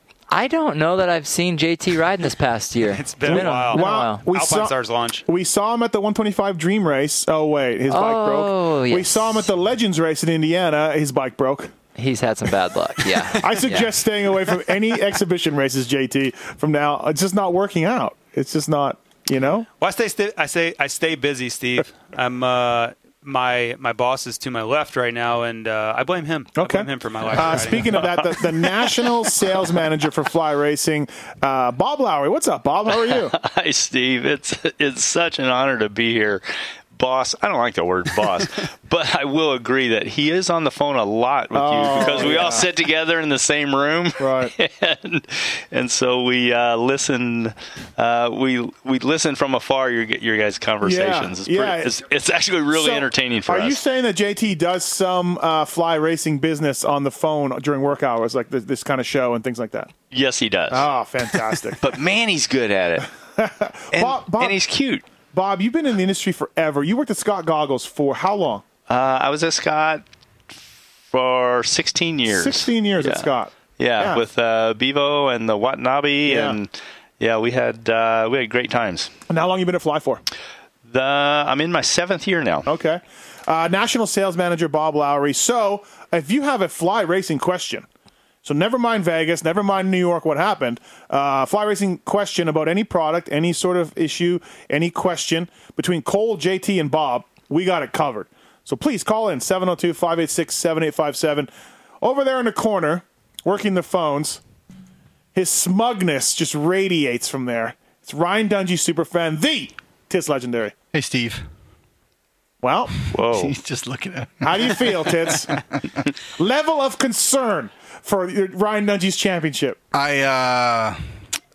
I don't know that I've seen JT ride this past year. It's been a been while. been a Wow. while. We Alpine saw- Stars launch. We saw him at the 125 Dream Race. Oh wait, his bike Oh, broke. We saw him at the Legends Race in Indiana. His bike broke. He's had some bad luck. Yeah. I suggest staying away from any exhibition races, JT. From now, it's just not working out. It's just not. You know. Well, I stay, sti- I say I stay busy, Steve. I'm uh, my my boss is to my left right now, and uh, I blame him. I Okay. blame him for my life. Uh, speaking of that, the, the national sales manager for Fly Racing, uh, Bob Lowry. What's up, Bob? How are you? Hi, Steve. It's it's such an honor to be here. Boss, I don't like the word boss, but I will agree that he is on the phone a lot with Oh, you because we yeah. all sit together in the same room, Right. and, and so we uh, listen. Uh, we we listen from afar. Your your guys' conversations. it's, yeah. it's, it's actually really So, entertaining for Are us. Are you saying that JT does some uh, fly racing business on the phone during work hours, like this, this kind of show and things like that? yes, he does. Oh, fantastic. but man, he's good at it, and, Bob- Bob- and he's cute. Bob, you've been in the industry forever. You worked at Scott Goggles for how long? Uh, I was at Scott for 16 years. 16 years at Scott. Yeah, Yeah. with uh, Bevo and the Watanabe, Yeah. and yeah, we had uh, we had great times. And how long you been at Fly for? The I'm in my seventh year now. Okay. Uh, National Sales Manager Bob Lowry. So, if you have a fly racing question, so never mind Vegas, never mind New York, what happened, uh, fly racing question about any product, any sort of issue, any question between Cole, JT, and Bob, we got it covered. So please call in 702 586 7857. Over there in the corner, working the phones, his smugness just radiates from there. It's Ryan Dungey, superfan, the Tits Legendary. Hey, Steve. Well, Whoa! He's just looking at how do you feel, Tits? Level of concern for Ryan Dungey's championship. I uh